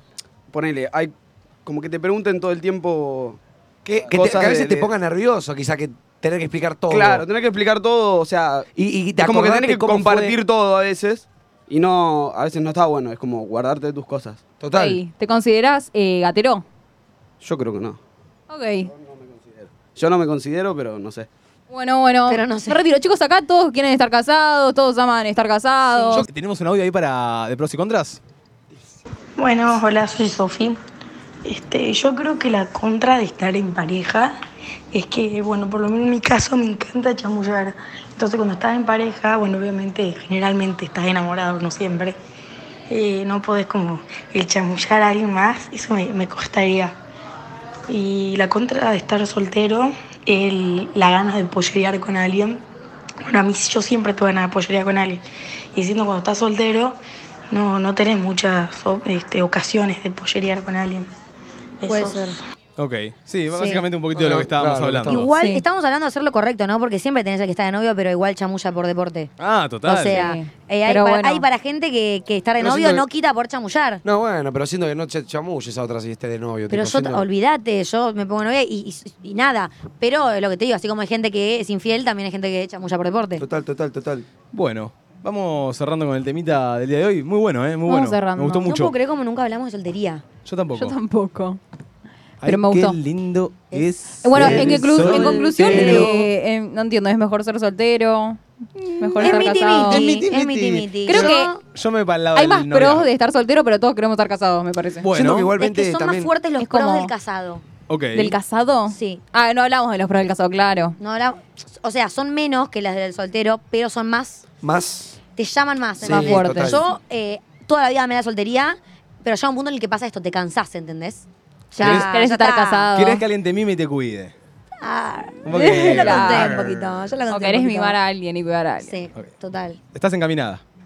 Ponele, hay como que te pregunten todo el tiempo Que, que te- que a veces te ponga nervioso, quizá que tener que explicar todo. Claro, tener que explicar todo, o sea, Y- y te es como que acordate tenés que cómo compartir fue. todo a veces y no a veces no está bueno, es como guardarte tus cosas. Total. Ok, ¿Te considerás eh, gatero? Yo creo que no. Ok. Yo no me considero, pero no sé. Bueno, bueno. Pero no sé. Me retiro. Chicos, acá todos quieren estar casados, todos aman estar casados. Yo- ¿Tenemos un audio ahí para de pros y contras? Bueno, hola, soy Sofi. Este, yo creo que la contra de estar en pareja es que, bueno, por lo menos en mi caso me encanta chamullar. Entonces, cuando estás en pareja, bueno, obviamente, generalmente estás enamorado, no siempre. Eh, no podés como el chamullar a alguien más, eso me, me costaría. Y la contra de estar soltero, el, la ganas de pollerear con alguien. Bueno, a mí yo siempre tuve ganas de pollerear con alguien. Y siendo cuando estás soltero, no, no tenés muchas o- este, ocasiones de pollerear con alguien. Puede Besos. ser. Ok. Sí, Sí. básicamente un poquito de lo que estábamos Claro, hablando. Igual estamos hablando de hacer lo correcto, ¿no? Porque siempre tenés el que está de novio, pero igual chamulla por deporte. Ah, total. O sea, Sí. eh, hay, Pero para, bueno. hay para gente que, que estar de Pero novio siento que- no quita por chamullar. No, bueno, pero siento que no te chamulles a otra si estés de novio. Pero tipo, yo, siento- olvídate, yo me pongo novia y, y- y nada. Pero eh, lo que te digo, así como hay gente que es infiel, también hay gente que chamulla por deporte. Total, total, total. Bueno, vamos cerrando con el temita del día de hoy. Muy bueno, ¿eh? Muy Vamos bueno. cerrando. Me gustó No No mucho. puedo creer como nunca hablamos de soltería. Yo tampoco. Yo tampoco. Ay, pero me gustó. Qué lindo es. Bueno, ser en, conclu- en soltero. conclusión, eh, eh, no entiendo, es mejor ser soltero, mejor Es estar miti casado. miti. Es miti. miti miti. Creo Yo- que Yo me para hay más pros de estar soltero, pero todos queremos estar casados, me parece. Bueno, Siento que Es igualmente que son también. más fuertes los Es pros como- del casado. Ok. ¿Del casado? Sí. Ah, no hablamos de los pros del casado, claro. No habla- o sea, son menos que las del soltero, pero son más. Más. Te llaman más. Sí, ¿entendés? más fuerte. Yo eh, toda la vida me da soltería, pero llega un punto en el que pasa esto, te cansás, ¿entendés? ¿Querés, querés estar está. casado? ¿Querés que alguien te mime y te cuide? Ah, Un poquito. yo lo conté Claro. un poquito. Yo lo conté O un querés poquito. mimar a alguien y cuidar a alguien. Sí, Ok. total. Estás encaminada.